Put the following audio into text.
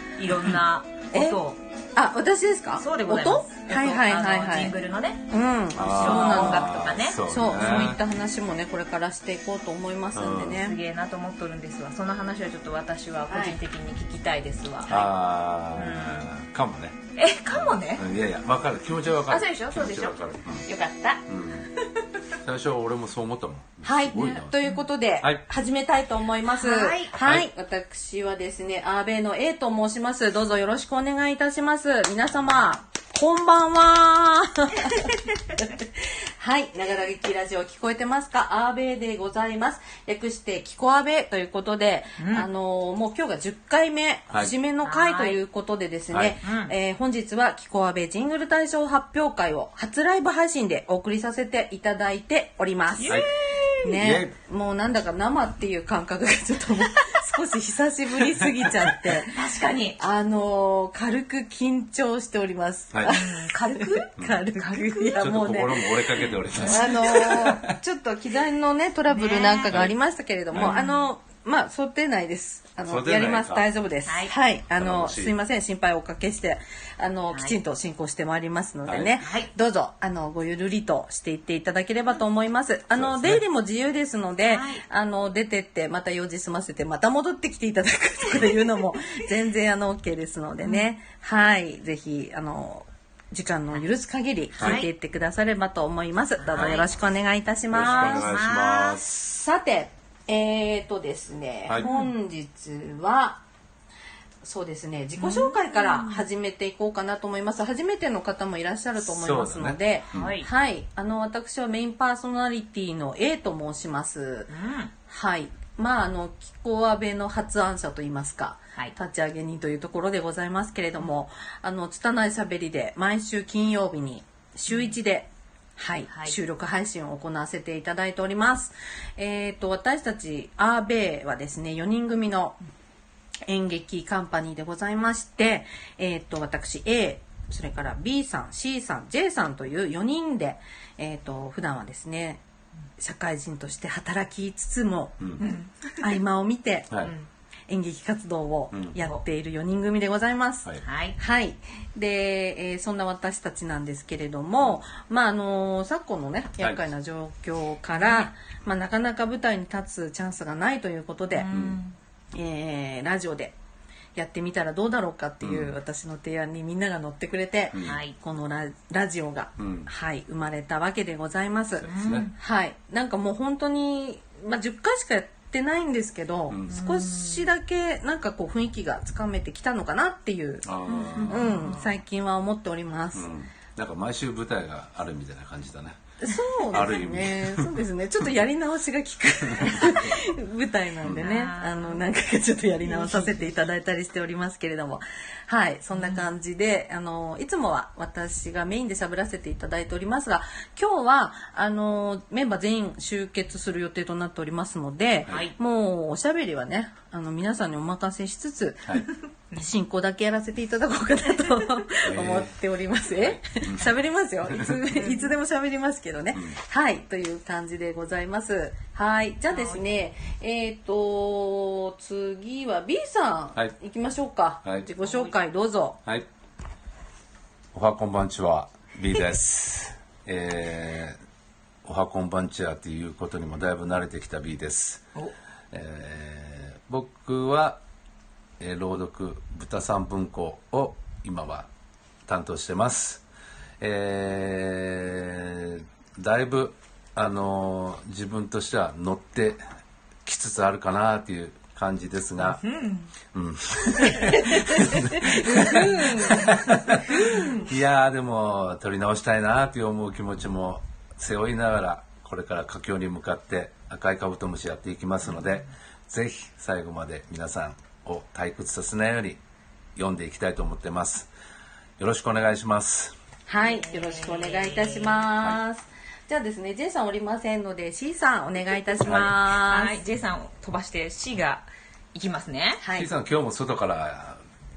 いろんな音をあ私ですかそうでございます音はいはいはいあのはジンいグルのねうんそうあーなん音だ楽とかねそうねそうそういった話もねこれからしていこうと思いますんでね、すげえなと思っとるんですわその話はちょっと私は個人的に聞きたいですわ、あーかもねえかもねいやいや分かる気持ちは分かるあそうでしょそうでしょ気持ちは分かるよかったうん、うん最初は俺もそう思ったもんはいすごいなということで、はい始めたいと思います。はいはい私はですね、アーベイの A と申します。どうぞよろしくお願いいたします。皆様、こんばんは。はい、長ら劇ラジオ聞こえてますか？アーベイでございます。略してキコアベイということで、あのーもう今日が10回目、はい節目の回ということでですね、はういんえー本日はキコアベイジングル大賞発表会を初ライブ配信でお送りさせていただいております。はいね、もうなんだか生っていう感覚がちょっともう少し久しぶりすぎちゃって 確かにあのー軽く緊張しております、はい軽く軽くいちょやっともうね心も折れかけておりますあのーちょっと機材のねトラブルなんかがありましたけれども、あのーまあ想定内ですあ想の定内やりますか大丈夫ですは、はいいあの頼もしいすいません心配をおかけしてあの、いきちんと進行してまいりますのでね、はいはいどうぞあのごゆるりとしていっていただければと思いますあのそうですね出入りも自由ですので、はいあの出てってまた用事済ませてまた戻ってきていただくとかいうのも全然あの OK ですのでね、はいぜひあの時間の許す限り聞いていってくださればと思います、どうぞよろしくお願いいたしよろしくおます、願いしますさてえーとですね、はい本日はそうですね自己紹介から始めていこうかなと思います初めての方もいらっしゃると思いますのそうで、だねはいはい、あの私はメインパーソナリティの A と申しますう。んはい。まあ、あの、紀子安倍の発案者といいますか、はい立ち上げ人というところでございますけれども、あの、拙い喋りで、毎週金曜日に、週1で、はい、はい収録配信を行わせていただいております。えっ、と、私たち、アーベイはですね、4人組の演劇カンパニーでございまして、えっ、と、私 A、それから B さん、C さん、J さんという4人で、えっ、と、普段はですね、社会人として働きつつも、合間を見てはい、演劇活動をやっている4人組でございます。はいはいはい。で、えーそんな私たちなんですけれども、まあ、あの昨今のね、厄介な状況から、まあ、なかなか舞台に立つチャンスがないということで、えーラジオでやってみたらどうだろうかっていう私の提案にみんなが乗ってくれて、はいこのララジオが、うんはい、生まれたわけでございます。そうですねはい、なんかもう本当に、まあ、10回しかやってないんですけど、ん少しだけなんかこう雰囲気がつかめてきたのかなっていう、あうーん、最近は思っております。うんなんか毎週舞台があるみたいな感じだねそうあでるす意ね。味そうですね。ちょっとやり直しが効く 舞台なんでね。あの、何回かちょっとやり直させていただいたりしておりますけれども。はい。そんな感じで、あの、いつもは私がメインで喋らせていただいておりますが、今日は、あの、メンバー全員集結する予定となっておりますので、はいもうおしゃべりはね、あの、皆さんにお任せしつつ、はい進行だけやらせていただこうかなと思っております。え喋りますよ。いつでいつでも喋りますけどね。はい。という感じでございます。はい。じゃあですね、えっ、と、次は B さん、はい行きましょうか。はい自己紹介どうぞ。はい。おはこんばんちは、B です。えー、おはこんばんちはっていうことにもだいぶ慣れてきた B です。えー僕は、えー朗読豚三文庫を今は担当してます。えーだいぶ、あのー自分としては乗ってきつつあるかなっていう感じですが、いやーでも取り直したいなーって思う気持ちも背負いながらこれから佳境に向かって赤いカブトムシやっていきますので、ぜひ最後まで皆さんを退屈させないように読んでいきたいと思ってますよろしくお願いしますはい、よろしくお願いいたします。じゃあですね、ジェイさんおりませんので、C さんお願いいたします。はい J さんを飛ばして C がいきますねは T い。 さん今日も外から